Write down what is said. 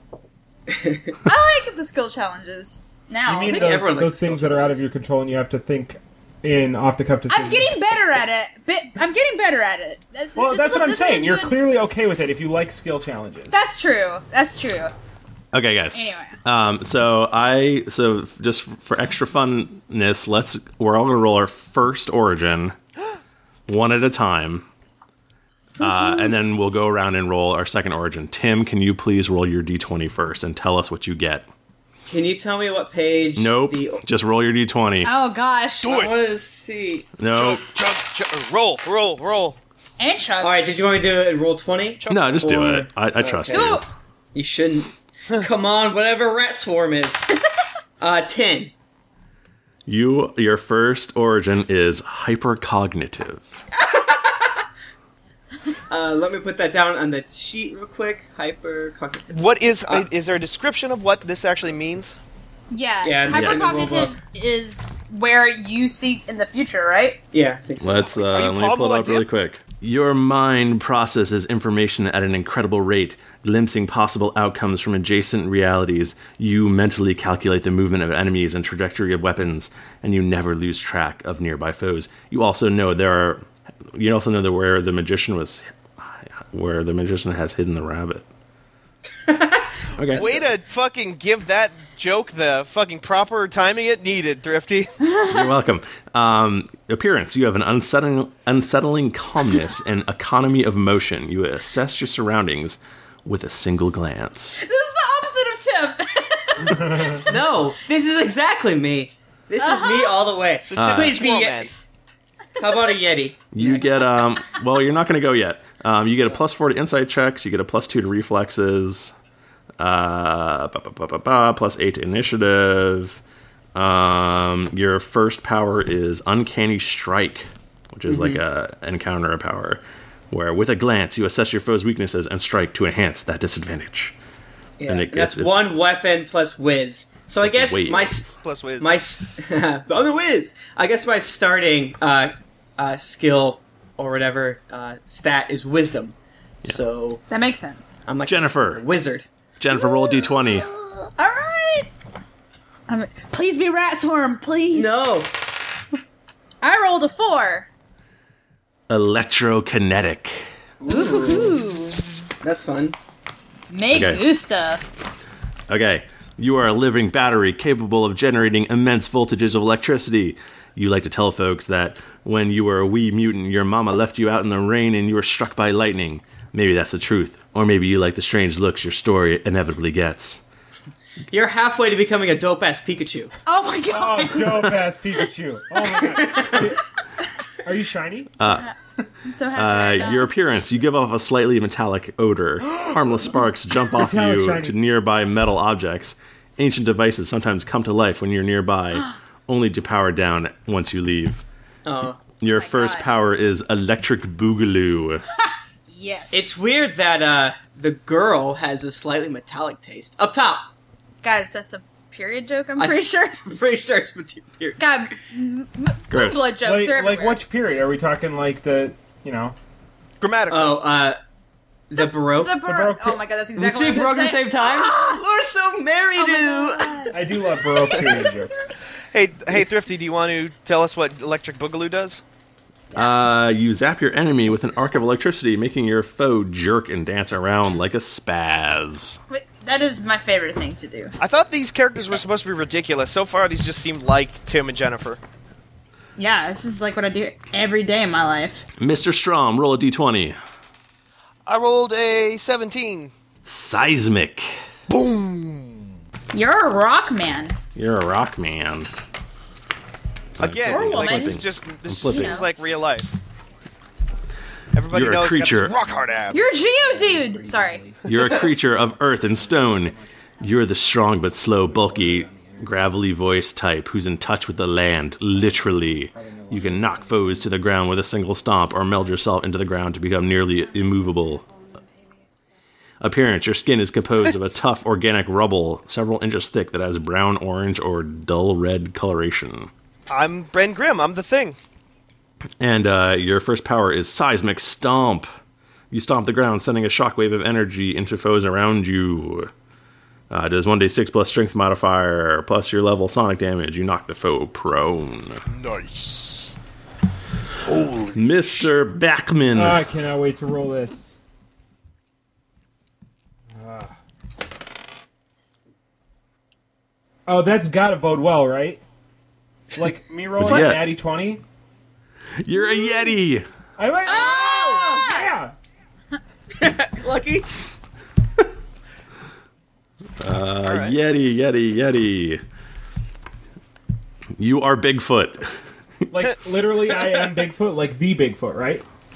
I like the skill challenges now. You mean think those, everyone likes those skill things that are out of your control and you have to think in off the cuff decisions? I'm getting better at it. But I'm getting better at it. That's, Well, this that's is- what I'm this is a saying. You're good- clearly okay with it if you like skill challenges. That's true. That's true. Okay, guys. Anyway. Um, so I so f- just for extra funness, let's we're all gonna roll our first origin, one at a time, uh, and then we'll go around and roll our second origin. Tim, can you please roll your d20 first and tell us what you get? Can you tell me what page? Nope, The, just roll your d20. Oh gosh. Do I it. want to see. No, Chug, chug, roll, roll, roll. And Chuck. All right, did you want me to do it in roll twenty? no, just do Or- it. I, I trust Okay. you. Oh, You shouldn't. Come on, whatever rat swarm is. Uh, ten. You your first origin is hypercognitive. Uh, let me put that down on the sheet real quick. Hyper cognitive. What is is there a description of what this actually means? yeah. Yeah, and yes. Hypercognitive is where you see in the future, right? Yeah, I think so. Let's uh, you let me Pablo pull it up Idea? really quick. Your mind processes information at an incredible rate, glimpsing possible outcomes from adjacent realities. You mentally calculate the movement of enemies and trajectory of weapons, and you never lose track of nearby foes. You also know there are. You also know that where the magician was, where the magician has hidden the rabbit. okay. Way to fucking give that joke the fucking proper timing it needed, Thrifty. You're welcome. Um, appearance: You have an unsettling, unsettling calmness and economy of motion. You assess your surroundings with a single glance. This is the opposite of Tim. No, this is exactly me. This is me Uh-huh. all the way. Please be. Come on, Ye- man. How about a yeti? You get um. Well, you're not going to go yet. Um, you get a plus four to insight checks. You get a plus two to reflexes. Uh, ba, ba, ba, ba, ba, plus eight to initiative. Um, your first power is uncanny strike, which is like a encounter power, where with a glance you assess your foe's weaknesses and strike to enhance that disadvantage. Yeah, And it- that's it's- it's- one weapon plus whiz. So I guess my s- whiz. Plus whiz. my s- I'm a whiz. I guess my starting uh, uh, skill or whatever uh, stat is wisdom. So that makes sense. I'm like Jennifer. a wizard. Jennifer, roll a d20. Uh, All right. I'm, please be rat swarm, please. No, I rolled a four. Electrokinetic. that's fun. Me Okay. gusta. Okay. You are a living battery capable of generating immense voltages of electricity. You like to tell folks that when you were a wee mutant, your mama left you out in the rain and you were struck by lightning. Maybe that's the truth. Or maybe you like the strange looks your story inevitably gets. You're halfway to becoming a dope ass Pikachu. Oh my god. Oh, dope ass Pikachu. Oh my god. Are you shiny? Uh, I'm so Uh, happy. your appearance, you give off a slightly metallic odor. Harmless sparks jump off Metallic you shiny. to nearby metal objects. Ancient devices sometimes come to life when you're nearby, only to power down once you leave. Oh. Your first God. power is electric boogaloo. yes. It's weird that uh, the girl has a slightly metallic taste. Up top, guys. That's a period joke. I'm I- pretty sure. I'm pretty sure it's material. God, m- m- Gross. blood jokes Like, are like everywhere. which period? Are we talking like the you know. Grammatical. Oh, uh, the Baroque. The Baroque- Baroque. Oh my god, that's we exactly Ah! Oh say what I Baroque was at the gonna say. same time? We're so married, dude. I do love Baroque period jokes. hey, hey, Thrifty, do you want to tell us what Electric Boogaloo does? Uh, you zap your enemy with an arc of electricity, making your foe jerk and dance around like a spaz. Wait, that is my favorite thing to do. I thought these characters were supposed to be ridiculous. So far, these just seem like Tim and Jennifer. Yeah, this is like what I do every day in my life. Mr. Strom, roll a d20. I rolled a 17. Seismic. You're a rock man. You're a rock man. Again, I'm like, woman. this is just this flipping. seems like real life. Everybody You're a knows you got this creature. rock hard ass. You're a geo dude. Sorry. You're a creature of earth and stone. You're the strong but slow, bulky, gravelly voiced type who's in touch with the land, literally. You can knock foes to the ground with a single stomp or meld yourself into the ground to become nearly immovable. Appearance Your skin is composed of a tough organic rubble, several inches thick, that has brown, orange, or dull red coloration. I'm Ben Grimm. I'm the thing. And uh, your first power is Seismic Stomp. You stomp the ground, sending a shockwave of energy into foes around you. Uh, does 1d6 plus strength modifier plus your level sonic damage. You knock the foe prone. Nice. Mr. Backman. Oh, I cannot wait to roll this. Ah. oh, that's gotta bode well, right? Like me rolling you a get? natty twenty. You're a Yeti. I might. Oh! Yeah. Lucky. A Yeti, Yeti, Yeti. You are Bigfoot. Like literally, I am Bigfoot, like the Bigfoot, right?